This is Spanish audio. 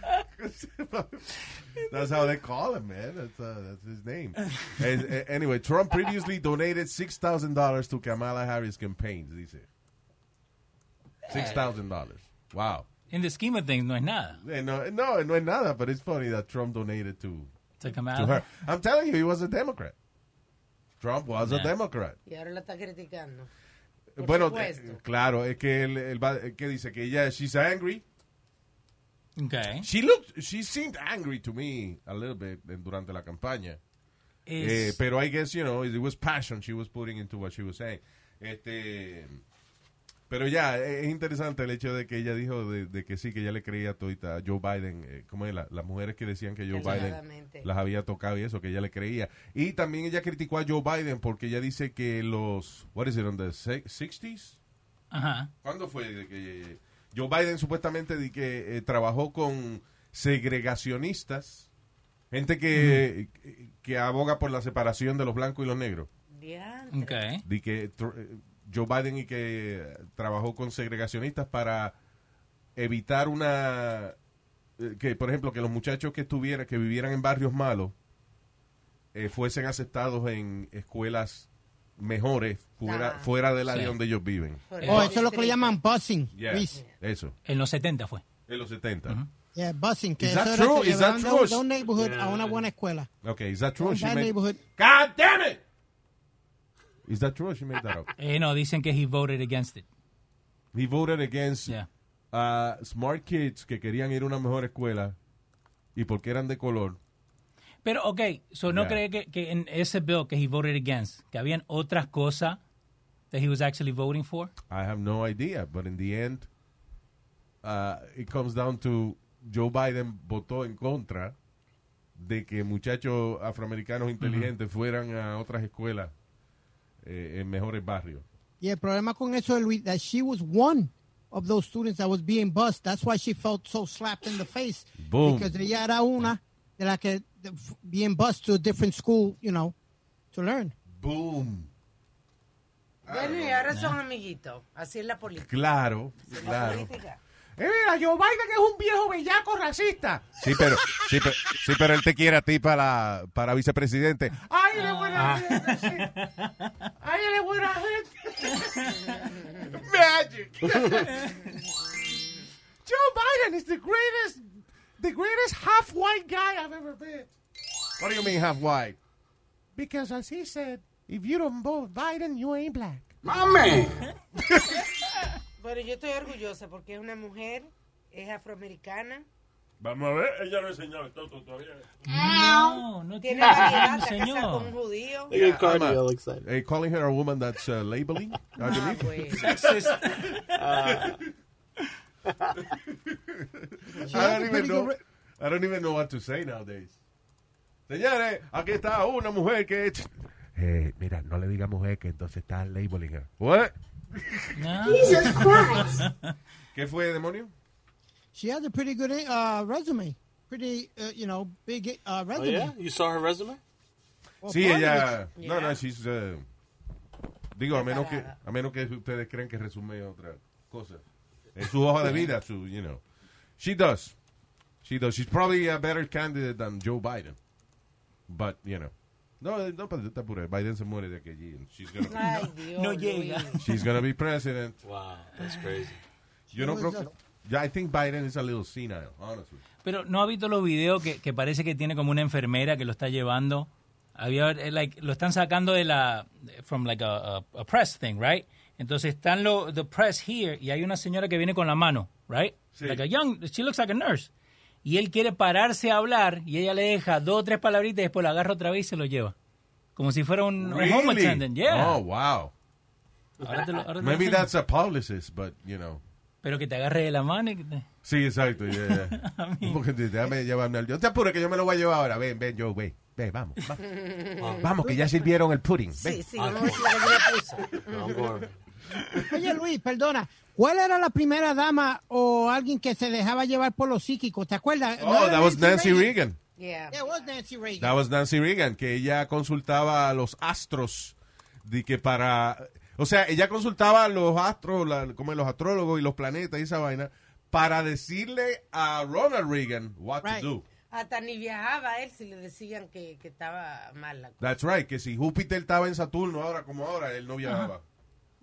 That's how they call him, man. That's, uh, that's his name. And, uh, anyway, Trump previously donated $6,000 to Kamala Harris campaigns, dice. $6,000. Wow. In the scheme of things, no es nada. Eh, No, no, no es nada, but it's funny that Trump donated to, To Ah. to Kamala. her. I'm telling you, he was a Democrat. Trump was a Yeah. Democrat. Y ahora la está criticando. Por Bueno, supuesto. eh, claro, es que él, él va- eh, que dice que ella, she's angry. Okay. She looked, she seemed angry to me a little bit eh, durante la campaña. Eh, Es- pero I guess, you know, it was passion she was putting into what she was saying. Este, pero ya, eh, es interesante el hecho de que ella dijo de, de que sí, que ella le creía todita a Joe Biden, eh, ¿cómo es? La- las mujeres que decían que Joe Biden Desgraciadamente. las había tocado y eso, que ella le creía. Y también ella criticó a Joe Biden porque ella dice que los, what is it, on the se- 60s? Ajá. ¿Cuándo fue de que Joe Biden supuestamente di que eh, trabajó con segregacionistas, gente que, que aboga por la separación de los blancos y los negros? Diantre. Okay. Di que tr- eh, Joe Biden y que eh, trabajó con segregacionistas para evitar una eh, que por ejemplo que los muchachos que estuvieran que vivieran en barrios malos eh, fuesen aceptados en escuelas mejores fuera Ah. fuera del área Sí. donde ellos viven. Por Oh, el eso es lo que le distrito. llaman buzzing, Yeah, Luis. Eso. En los 70 fue. En los 70. Yeah, buzzing. Que Is eso that era que true? Is that llevaban de true? un- De un neighborhood a una buena escuela. Ok, is that true? Un She bad made- neighborhood. God damn it! Is that true or she made that up? Eh, no, dicen que he voted against it. He voted against Yeah. uh, smart kids que querían ir a una mejor escuela y porque eran de color. Pero, ok, so no Yeah. cree que, que en ese bill que he voted against, que habían otras cosas that he was actually voting for? I have no idea, but in the end, uh, it comes down to Joe Biden votó en contra de que muchachos afroamericanos inteligentes fueran a otras escuelas eh, en mejores barrios. Y el problema con eso es, Luis, that she was one of those students that was being bused. That's why she felt so slapped in the face. Boom. Because ella era una de las que de- f- being bused to a different school, you know, to learn. Boom. Bueno, y ahora son amiguitos. Así es la política. Claro, claro. Política. Eh, mira, Joe Biden es un viejo bellaco racista. Sí, pero, sí, pero, sí, pero él te quiere a ti para, para vicepresidente. Ay, él es buena gente. sí. Ay, él es buena gente. Magic. Joe Biden is the greatest, the greatest half white guy I've ever met. What do you mean half white? Because as he said, if you don't vote Biden, you ain't black. Bueno, yo estoy orgullosa porque es una mujer, es afroamericana, Vamos a ver, ella no ha enseñado el toto todavía. No, no tiene tiene Ah, variedad, razón, está casada con un señor. judío. They get I'm cardio a- excited. Eh, calling her a woman that's uh, labeling, I Ah, believe. pues. I don't even know. I don't even know what to say nowadays. Señores, aquí está una mujer que es. Eh, mira, no le diga mujer que entonces está labeling her. What? No. ¿Qué fue, demonio? She has a pretty good uh, resume. Pretty, uh, you know, big uh, Oh, resume. yeah? You saw her resume? Oh, Well, sí, part of ella. it. No, Yeah. no, she's. uh, digo, a menos, que, Preparada. a menos que ustedes crean que resume otra cosa. Es su hoja de vida, su, you know. She does. She does. She's probably a better candidate than Joe Biden. But, you know. No, no, pero está pura. Biden se muere de aquelli. She's gonna be- Ay, Dios. no llega. Luis. She's gonna be president. Wow, that's crazy. Yo no was creo a- que... Yeah, I think Biden is a little senile, honestly. Pero no ha visto los videos que, que parece que tiene como una enfermera que lo está llevando. Había, eh, like, lo están sacando de la. From like a, a- a press thing, right? Entonces están los. The press here y hay una señora que viene con la mano, right? Sí. Like a young. She looks like a nurse. Y él quiere pararse a hablar y ella le deja dos o tres palabritas y después lo agarra otra vez y se lo lleva. Como si fuera un, un home attendant, yeah. Oh, wow. Ahora te lo- ahora te lo Maybe enseño. that's a publicist, but, you know... Pero que te agarre de la mano y que te- Sí, exacto. yeah, yeah. Porque te- déjame llevarme al... Yo te apuro que yo me lo voy a llevar ahora. Ven, ven, yo, güey. Ven, vamos. va. Ah. Vamos, que ya sirvieron el pudding. Ven. Sí, sí, vamos a ver si la gallina puso. No, I'm going. it. Oye, Luis, perdona. ¿Cuál era la primera dama o alguien que se dejaba llevar por los psíquicos? ¿Te acuerdas? ¿No Oh, era that was Nancy Reagan. Yeah. Yeah, it was Nancy Reagan. That was Nancy Reagan, que ella consultaba a los astros de que para... O sea, ella consultaba a los astros, la- como los astrólogos y los planetas y esa vaina, para decirle a Ronald Reagan what Right. to do. Hasta ni viajaba él si le decían que, que estaba mal la cosa. That's right, que si Júpiter estaba en Saturno ahora como ahora, él no viajaba.